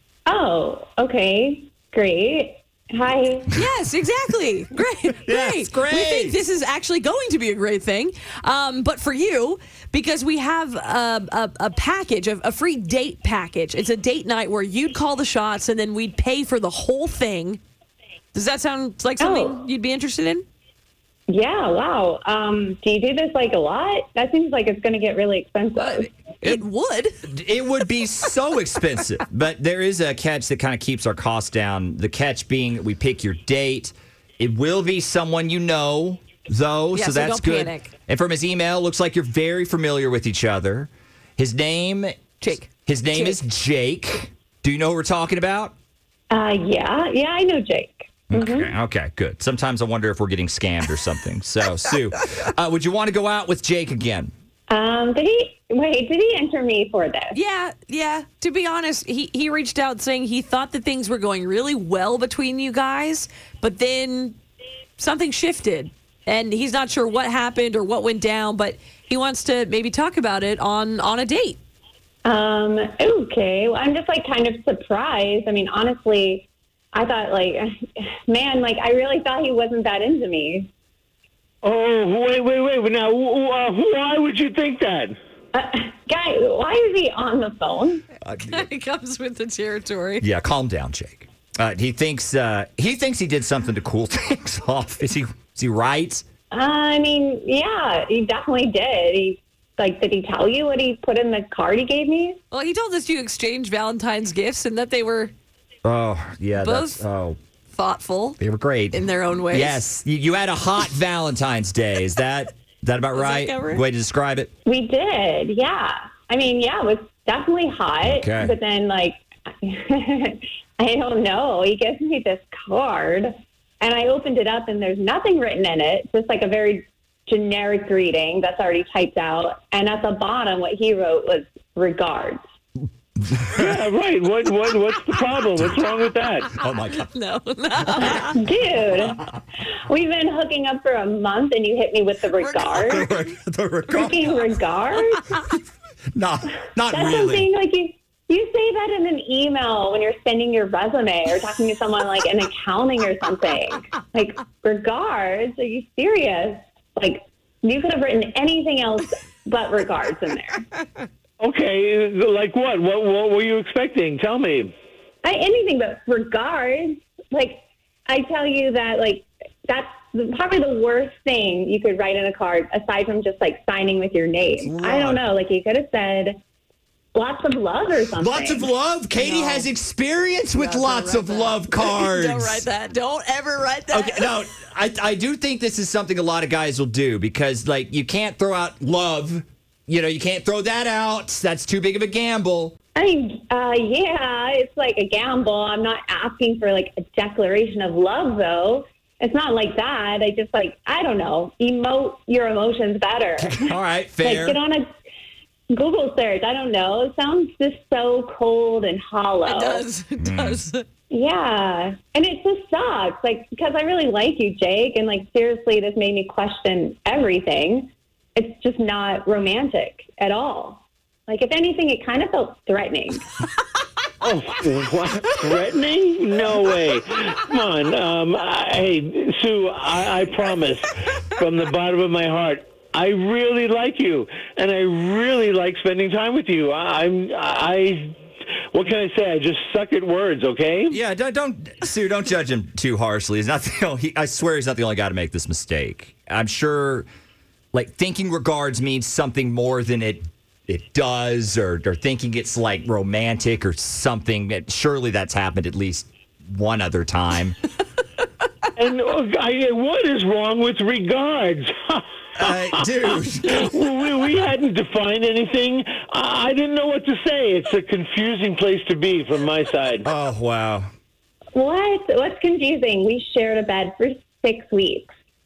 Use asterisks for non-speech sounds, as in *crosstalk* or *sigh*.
Oh, okay. Great. Hi. Yes, exactly. Great. Yes, great. We think this is actually going to be a great thing. Um, but for you, because we have a, a, a package, a, a free date package. It's a date night where you'd call the shots and then we'd pay for the whole thing. Does that sound like something Oh. you'd be interested in? Yeah, wow. Um, do you do this like a lot? That seems like it's going to get really expensive. It would. it would be so expensive. But there is a catch that kind of keeps our costs down. The catch being that we pick your date. It will be someone you know, though, Yeah, so so that's don't good. panic. And from his email, looks like you're very familiar with each other. His name Jake. His name is Jake. Do you know who we're talking about? Uh, yeah, yeah, I know Jake. Mm-hmm. Okay, okay, good. Sometimes I wonder if we're getting scammed or something. So, Sue, uh, would you want to go out with Jake again? Um, did he, wait, did he enter me for this? Yeah, yeah. To be honest, he, he reached out saying he thought that things were going really well between you guys, but then something shifted. And he's not sure what happened or what went down, but he wants to maybe talk about it on on a date. Um, okay. Well, I'm just like kind of surprised. I mean, honestly, I thought like, *laughs* man, like I really thought he wasn't that into me. Oh, wait, wait, wait. Now, wh- wh- uh, why would you think that? Guy, why is he on the phone? *laughs* it comes with the territory. Yeah, calm down, Jake. Uh, he thinks uh, he thinks he did something to cool *laughs* things off. Is he is he right? I mean, yeah, he definitely did. He like, did he tell you what he put in the card he gave me? Well, he told us you exchanged Valentine's gifts and that they were Oh yeah, that's Both. oh thoughtful they were great in their own ways. Yes, you, you had a hot Valentine's Day. Is that is that about right? cover it? Way to describe it. We did, yeah. I mean, yeah, it was definitely hot. Okay. But then, like, *laughs* I don't know. He gives me this card, and I opened it up, and there's nothing written in it. Just like a very generic greeting that's already typed out. And at the bottom, what he wrote was "regards." Yeah, Uh, right. What, what, what's the problem? What's wrong with that? Oh my *laughs* god. *laughs* *laughs* No. Dude, we've been hooking up for a month, and you hit me with the regard. the regard, Freaking regard? *laughs* not not That's really. something like you you say that in an email when you're sending your resume or talking to someone like in accounting or something. Like regards, are you serious? Like you could have written anything else but regards in there. Okay, like what? What, what were you expecting? Tell me. I, anything but regards. Like I tell you that like that's the- probably the worst thing you could write in a card aside from just like signing with your name. I don't know. Like you could have said lots of love or something. Lots of love. Katie has experience with lots of love cards. *laughs* Don't write that. Don't ever write that. Okay, *laughs* no, I, I do think this is something a lot of guys will do because, like, you can't throw out love. You know, you can't throw that out. That's too big of a gamble. I mean, uh, yeah, it's like a gamble. I'm not asking for like a declaration of love, though. It's not like that. I just like I don't know, emote your emotions better. *laughs* like All right, fair. get on a Google search. I don't know. It sounds just so cold and hollow. Mm. It does. It does. Yeah. And it just sucks. Like, because I really like you, Jake. And, like, seriously, this made me question everything. It's just not romantic at all. Like, if anything, it kind of felt threatening. Oh, what? Threatening? No way. Come on. Um, I, hey, Sue, I, I promise from the bottom of my heart, I really like you, and I really like spending time with you. I, I'm, I, what can I say? I just suck at words, okay? Yeah, don't don't Sue, don't judge him too harshly. He's not the only, he, I swear he's not the only guy to make this mistake. I'm sure like thinking regards means something more than it it does or or thinking it's like romantic or something. That surely that's happened at least one other time. And uh, I, what is wrong with regards? *laughs* uh, dude. we, we hadn't defined anything. I, I didn't know what to say. It's a confusing place to be from my side. Oh wow. what? What's confusing? We shared a bed for six weeks.